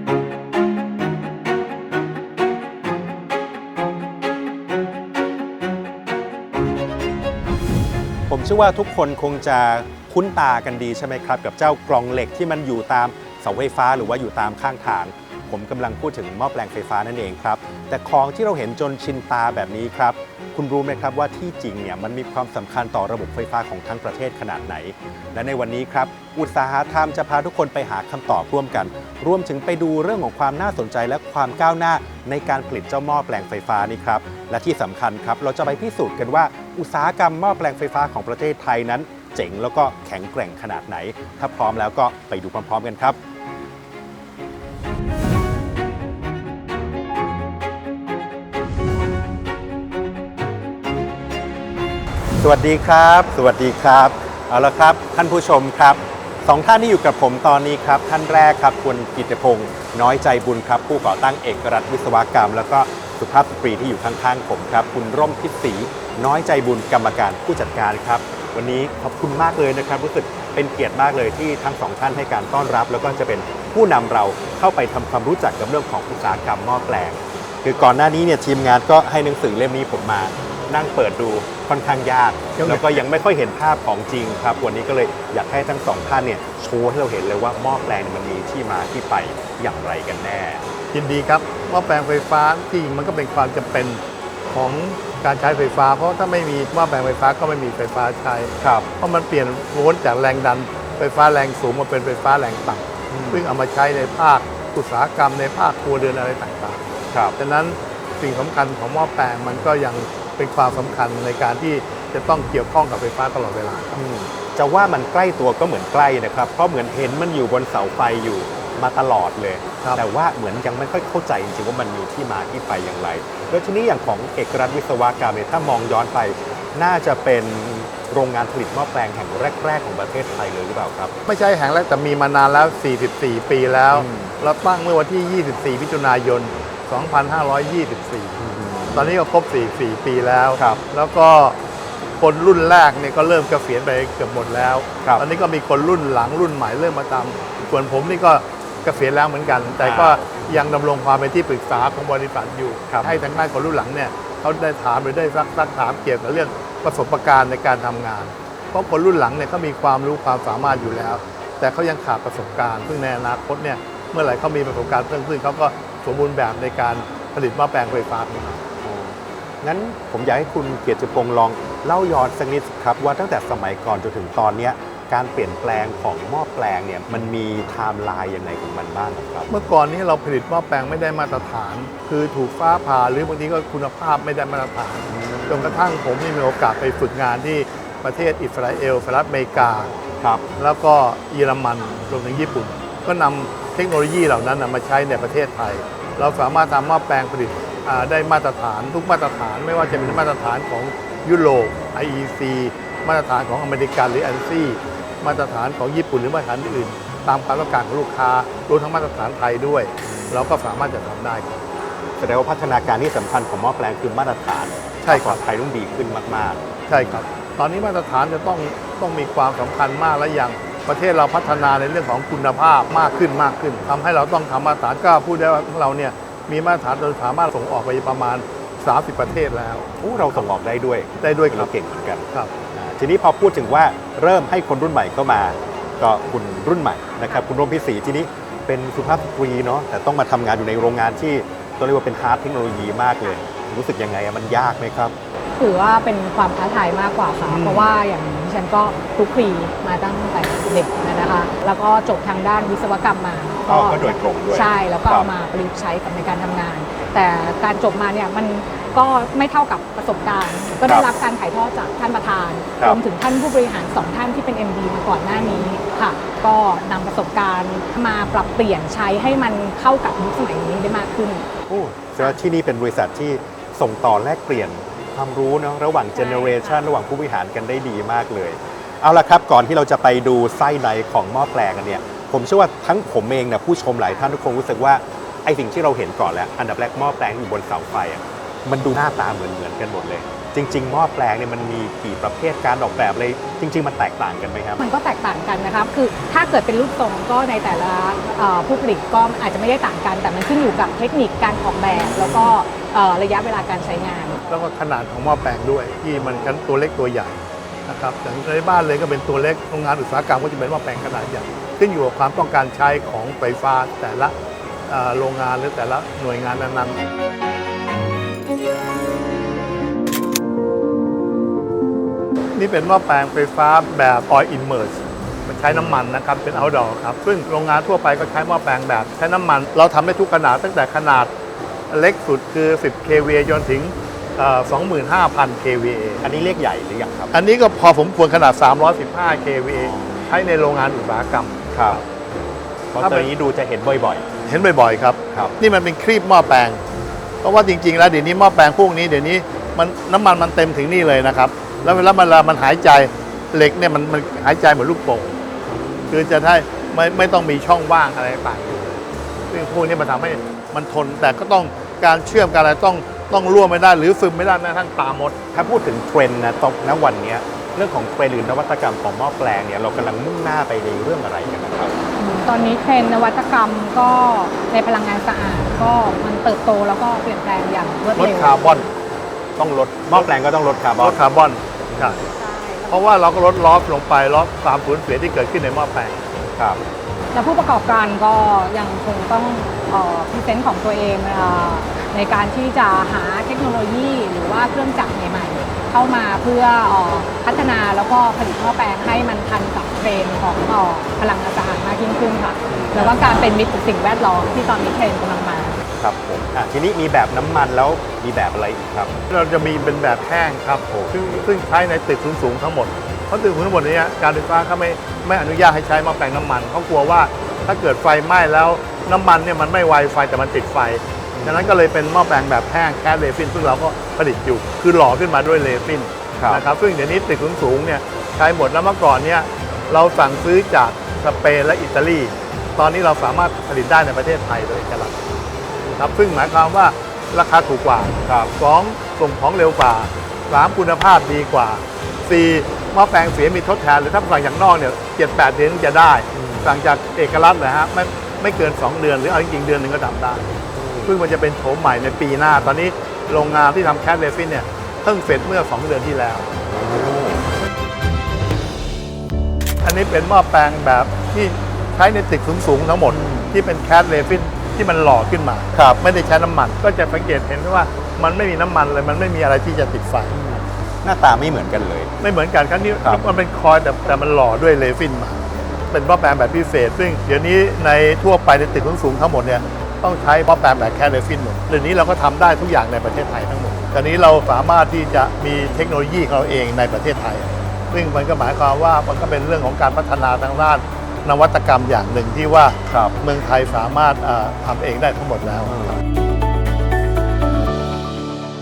มเชื่อว่าทุกคนคงจะคุ้นตากันดีใช่ไหมครับ กับเจ้ากล่องเหล็กที่มันอยู่ตามเสาไฟฟ้าหรือว่าอยู่ตามข้างทาง ผมกำลังพูดถึงหม้อแปลงไฟฟ้านั่นเองครับ แต่ของที่เราเห็นจนชินตาแบบนี้ครับ คุณรู้ไหมครับว่าที่จริงเนี่ยมันมีความสำคัญต่อระบบไฟฟ้าของทั้งประเทศขนาดไหน และในวันนี้ครับ อุตสาหธรรมจะพาทุกคนไปหาคำตอบร่วมกัน รวมถึงไปดูเรื่องของความน่าสนใจและความก้าวหน้า ในการผลิตเจ้าหม้อแปลงไฟฟ้านี่ครับ และที่สำคัญครับเราจะไปพิสูจน์กันว่า อุตสาหกรรมหม้อแปลงไฟฟ้าของประเทศไทยนั้น เจ๋งแล้วก็แข็งแกร่งขนาดไหน ถ้าพร้อมแล้วก็ไปดูพร้อม ๆ กันครับ สวัสดีครับ สวัสดีครับ เอาละครับ ท่านผู้ชมครับสองท่านที่อยู่กับผมตอนนี้ครับ ท่านแรกครับคุณกิตพงศ์น้อยใจบุญครับ ผู้ก่อตั้งเอกรัฐวิศวกรรม แล้วก็สุภาพสตรีที่อยู่ข้างๆผมครับ คุณร่มพิศรีน้อยใจบุญกรรมการผู้จัดการครับ วันนี้ขอบคุณมากเลยนะครับ รู้สึกเป็นเกียรติมากเลยที่ทั้งสองท่านให้การต้อนรับ แล้วก็จะเป็นผู้นำเราเข้าไปทำความรู้จักกับเรื่องของอุตสาหกรรมหม้อแปลง คือก่อนหน้านี้เนี่ยทีมงานก็ให้หนังสือเล่มนี้ผมมา นั่งเปิดดูค่อนข้างยาก แล้วก็ยังไม่ค่อยเห็นภาพของจริงครับ วันนี้ก็เลยอยากให้ทั้งสองท่านเนี่ยโชว์ให้เราเห็นเลยว่าหม้อแปลงเนี่ยมันมีที่มาที่ไปอย่างไรกันแน่ ยินดีครับหม้อแปลงไฟฟ้าที่จริงมันก็เป็นความจำเป็นของการใช้ไฟฟ้า เพราะถ้าไม่มีหม้อแปลงไฟฟ้าก็ไม่มีไฟฟ้าใช้ครับเพราะมันเปลี่ยนโวลต์จากแรงดันไฟฟ้าแรงสูงมาเป็นไฟฟ้าแรงต่ำซึ่งเอามาใช้ในภาคอุตสาหกรรมในภาคครัวเรือนอะไรต่างครับๆดังนั้นสิ่งสำคัญของหม้อแปลงมันก็ยัง เป็นความสำคัญในการที่จะต้องเกี่ยวข้องกับไฟฟ้าตลอดเวลาครับอืมจะว่ามันใกล้ตัวก็เหมือนใกล้นะครับ เพราะเหมือนเห็นมันอยู่บนเสาไฟอยู่มาตลอดเลยครับแต่ว่าเหมือนยังไม่ค่อยเข้าใจจริงๆว่ามันมีที่มาที่ไปอย่างไร แล้วทีนี้อย่างของเอกรัฐวิศวกรรมเนี่ยถ้ามองย้อนไป น่าจะเป็นโรงงานผลิตหม้อแปลงแห่งแรก ๆ ของประเทศไทยเลยหรือเปล่าครับ ไม่ใช่แห่งแรกแต่มีมานานแล้ว 44 ปีแล้วอืมเราตั้งเมื่อวันที่ 24มิถุนายน 2524 ตอนนี้ก็ครบ 44 ปีแล้ว ครับแล้วก็คนรุ่นแรกเนี่ยก็เริ่มเกษียณไปเกือบหมดแล้ว ครับตอนนี้ก็มีคนรุ่นหลังรุ่นใหม่เริ่มมาตามส่วนผมนี่ก็เกษียณแล้วเหมือนกัน แต่ก็ยังดำรงความเป็นที่ปรึกษาของบริษัทอยู่ ครับ ให้ทางด้านคนรุ่นหลังเนี่ยเขาได้ถามหรือได้ซักซักถามเกี่ยวกับเรื่องประสบการณ์ในการทำงาน เพราะคนรุ่นหลังเนี่ยเขามีความรู้ความสามารถอยู่แล้ว แต่เขายังขาดประสบการณ์ ซึ่งในอนาคตเนี่ยเมื่อไหร่เขามีประสบการณ์เพิ่มขึ้นเขาก็สมบูรณ์แบบในการผลิตหม้อแปลงไฟฟ้าขึ้นมา งั้นผมอยากให้คุณเกียรติพงศ์ลองเล่าย้อนสักนิดครับว่าตั้งแต่สมัยก่อนจนถึงตอนเนี้ยการเปลี่ยนแปลงของหม้อแปลงเนี่ยมันมีไทม์ไลน์ยังไงของมันบ้างครับ เมื่อก่อนนี้เราผลิตหม้อแปลงไม่ได้มาตรฐาน คือถูกฟ้าผ่าหรือบางทีก็คุณภาพไม่ได้มาตรฐานจนกระทั่งผมนี่มีโอกาสไปฝึกงานที่ประเทศอิสราเอลสหรัฐอเมริกาครับแล้วก็เยอรมันรวมถึงญี่ปุ่น ก็นำเทคโนโลยีเหล่านั้นนะมาใช้ในประเทศไทย เราสามารถทำหม้อแปลงผลิตอ่า ได้มาตรฐานทุกมาตรฐานไม่ว่าจะเป็นมาตรฐานของยุโรป IEC มาตรฐานของอเมริกันหรือ ANSI มาตรฐานของญี่ปุ่นหรือมาตรฐานอื่นๆตามความต้องการของลูกค้ารวมทั้งมาตรฐานไทยด้วย เราก็สามารถจะทำได้ครับแสดงว่าพัฒนาการที่สำคัญของหม้อแปลงคือมาตรฐานใช่ครับวามปลอดภัยต้องดีขึ้นมากใช่ครับ ตอนนี้มาตรฐานจะต้องต้องมีความสำคัญมากและอย่างประเทศเราพัฒนาในเรื่องของคุณภาพมากขึ้นมากขึ้นทำให้เราต้องทำมาตรฐานก็พูดได้ว่าของเราเนี่ย มีมาตรฐานเราสามารถส่งออกไปประมาณ 30 ประเทศแล้วๆโอ้เราส่งออกได้ด้วยได้ด้วยคเรารับเก่งเหมือนกันครับ อ่าทีนี้พอพูดถึงว่าเริ่มให้คนรุ่นใหม่เข้ามา ก็คุณรุ่นใหม่นะครับ คุณร่มพิศรีทีนี้เป็นสุภาพสตรีเนาะแต่ต้องมาทำงานอยู่ในโรงงานที่ต้องเรียกว่าเป็นฮาร์ดเทคโนโลยีมากเลย รู้สึกยังไงอะมันยากไหมครับ ถือว่าเป็นความท้าทายมากกว่าค่ะอืมเพราะว่าอย่างดิฉันก็คลุกคลีมาตั้งแต่เด็กนะคะ แล้วก็จบทางด้านวิศวกรรมมาอ๋อก็โดยตรงด้วยใช่แล้วก็ครับเอามาประยุกต์ใช้กับในการทำงาน แต่การจบมาเนี่ยมันก็ไม่เท่ากับประสบการณ์ ก็ได้รับการถ่ายทอดจากท่านประธานครับรวมถึงท่านผู้บริหารสองท่านที่เป็น MD มาก่อนหน้านี้ค่ะ ก็นำประสบการณ์มาปรับเปลี่ยนใช้ให้มันเข้ากับยุคสมัยนี้ได้มากขึ้นโอ้แสดงว่าที่นี่เป็นบริษัทที่ส่งต่อแลกเปลี่ยน ความรู้เนาะระหว่างเจเนอเรชันระหว่างผู้บริหารกันได้ดีมากเลย เอาละครับก่อนที่เราจะไปดูไส้ในของหม้อแปลงกันเนี่ยผมเชื่อว่าทั้งผมเองนะผู้ชมหลายท่านทุกคนรู้สึกว่าไอสิ่งที่เราเห็นก่อนแล้วอันดับแรกหม้อแปลงที่อยู่บนเสาไฟอะมันดูหน้าตาเหมือนเหมือนๆกันหมดเลย จริง ๆ หม้อแปลงเนี่ยมันมีกี่ประเภทการออกแบบเลยจริง ๆ มันแตกต่างกันไหมครับ มันก็แตกต่างกันนะครับ คือถ้าเกิดเป็นรูปทรงก็ในแต่ละเอ่อผู้ผลิตก็อาจจะไม่ได้ต่างกัน แต่มันขึ้นอยู่กับเทคนิคการออกแบบ แล้วก็เอ่อระยะเวลาการใช้งาน แล้วก็ขนาดของหม้อแปลงด้วย ที่มันกันตัวเล็กตัวใหญ่นะครับอย่างในบ้านเลยก็เป็นตัวเล็กโรงงานอุตสาหกรรมก็จะเป็นหม้อแปลงขนาดใหญ่ขึ้นอยู่กับความต้องการใช้ของไฟฟ้าแต่ละโรงงานหรือแต่ละหน่วยงานนั้นๆนี่เป็นหม้อแปลงไฟฟ้าแบบ oil immerse มันใช้น้ำมันนะครับ เป็น outdoor ครับ ซึ่งโรงงานทั่วไปก็ใช้หม้อแปลงแบบ ใช้น้ำมัน เราทำได้ทุกขนาดตั้งแต่ขนาดเล็กสุดคือ 10 kVA จนถึง 25,000 kVA อันนี้เรียกใหญ่หรือยังครับ อันนี้ก็พอผมควรขนาด 315 kVA ใช้ในโรงงานอุตสาหกรรมครับเพราะถ้าตัเป็วนนี้ดูจะเห็นบ่อยเห็นบ่อยๆครับๆครับ นี่มันเป็นครีบหม้อแปลง เพราะว่าจริง ๆ แล้วเดี๋ยวนี้หม้อแปลงพวกนี้เดี๋ยวนี้มันน้ำมันมันเต็มถึงนี่เลยนะครับ แล้วเวลามันเวลามันหายใจเหล็กเนี่ยมันมันหายใจเหมือนลูกโป่งคือจะได้ไม่ไม่ต้องมีช่องว่างอะไรต่างๆอยู่เลยซึ่งพวกนี้มันทำให้มันทนแต่ก็ต้องการเชื่อมกันอะไรต้อง ต้องรั่วไม่ได้หรือซึมไม่ได้แม้กระทั่งปลามด ถ้าพูดถึงเทรนด์นะตบณวันเนี้ยเรื่องของเทรนด์หรือนวัตกรรมของหม้อแปลงเนี่ยเรากำลังมุ่งหน้าไปในเรื่องอะไรกันนะครับ ตอนนี้เทรนด์นวัตกรรมก็ในพลังงานสะอาดก็มันเติบโตแล้วก็เปลี่ยนแปลงอย่างรวดลดเร็วคาร์บอนต้องลดหม้อแปลงก็ต้องลดคาร์บอลนดคาร์บอนใช่เพราะว่าเราก็ลดลอสลงไปลดความสูญเสียที่เกิดขึ้นในหม้อแปลง ครับ แล้วผู้ประกอบการก็ยังคงต้องพรีเซนต์ของตัวเองเอ่อ ในการที่จะหาเทคโนโลยีหรือว่าเครื่องจักรใหม่ๆ เข้ามาเพื่ออพัฒนาแล้วก็ผลิตหม้อแปลงให้มันทันกับเทรนด์ของอพลังงานสะอาดมากยิ่งขึ้นค่ะแล้วก็การเป็นมิตรกับสิ่งแวดล้อมที่ตอนนี้เทรนด์กำลังมาครับผมอะทีนี้มีแบบน้ำมันแล้วมีแบบอะไรอีกครับ เราจะมีเป็นแบบแห้งครับซึ่งซึ่งใช้ในตึกสูงๆทั้งหมดเพราะตึกสูงทั้งหมดเนี้การไฟฟ้าเขาไม่ไม่อนุญาตให้ใช้ม้อแปลงน้ำมันเขากลัวว่าถ้าเกิดไฟไหม้แล้วน้ำมันเนี่ยมันไม่ไวไฟแต่มันติดไฟ ดังนั้นก็เลยเป็นหม้อแปลงแบบแห้งแคสเรฟินซึ่งเราก็ผลิตอยู่ คือหล่อขึ้นมาด้วยเรฟินครับนะครับซึ่งเดี๋ยวนี้ตึกสูงๆเนี่ยใช้หมดแล้วเมื่อก่อนเนี่ยเราสั่งซื้อจากสเปนและอิตาลี ตอนนี้เราสามารถผลิตได้ในประเทศไทยโดยเอกลักษณ์ครับซึ่งหมายความว่าราคาถูกกว่าครับสองส่งของเร็วกว่าสามคุณภาพดีกว่าสี่หม้อแปลงเสียมีทดแทนหรือถ้าสั่งอย่างนอกเนี่ยเจ็ดแปดเดือนถึงจะได้ สั่งจากเอกลักษณ์นะฮะไม่ไม่เกิน 2 เดือนหรือเอาจริงๆเดือนหนึ่งก็ทำได้ ซึ่งมันจะเป็นโฉมใหม่ในปีหน้า ตอนนี้โรงงานที่ทำแคสเรฟินเนี่ยเพิ่งเสร็จเมื่อ 2 เดือนที่แล้ว อันนี้เป็นหม้อแปลงแบบที่ใช้ในตึกสูงๆทั้งหมดที่เป็นแคสเรฟินที่มันหล่อขึ้นมา ครับ ไม่ได้ใช้น้ำมัน ก็จะสังเกตเห็นว่ามันไม่มีน้ำมันเลย มันไม่มีอะไรที่จะติดไฟ หน้าตาไม่เหมือนกันเลย ไม่เหมือนกันครั้งนี้ครับ มันเป็นคอยแต่แต่มันหล่อด้วยเรฟินมา เป็นหม้อแปลงแบบพิเศษ ซึ่งเดี๋ยวนี้ในทั่วไปในตึกสูงๆทั้งหมดเนี่ย ต้องใช้หม้อแปลงแบบแค่เรฟินหมดเดี๋ยวนี้เราก็ทำได้ทุกอย่างในประเทศไทยทั้งหมดตอนนี้เราสามารถที่จะมีเทคโนโลยีของเราเองในประเทศไทย ซึ่งมันก็หมายความว่ามันก็เป็นเรื่องของการพัฒนาทางด้านนวัตกรรมอย่างหนึ่งที่ว่าครับเมืองไทยสามารถอ่าทำเองได้ทั้งหมดแล้ว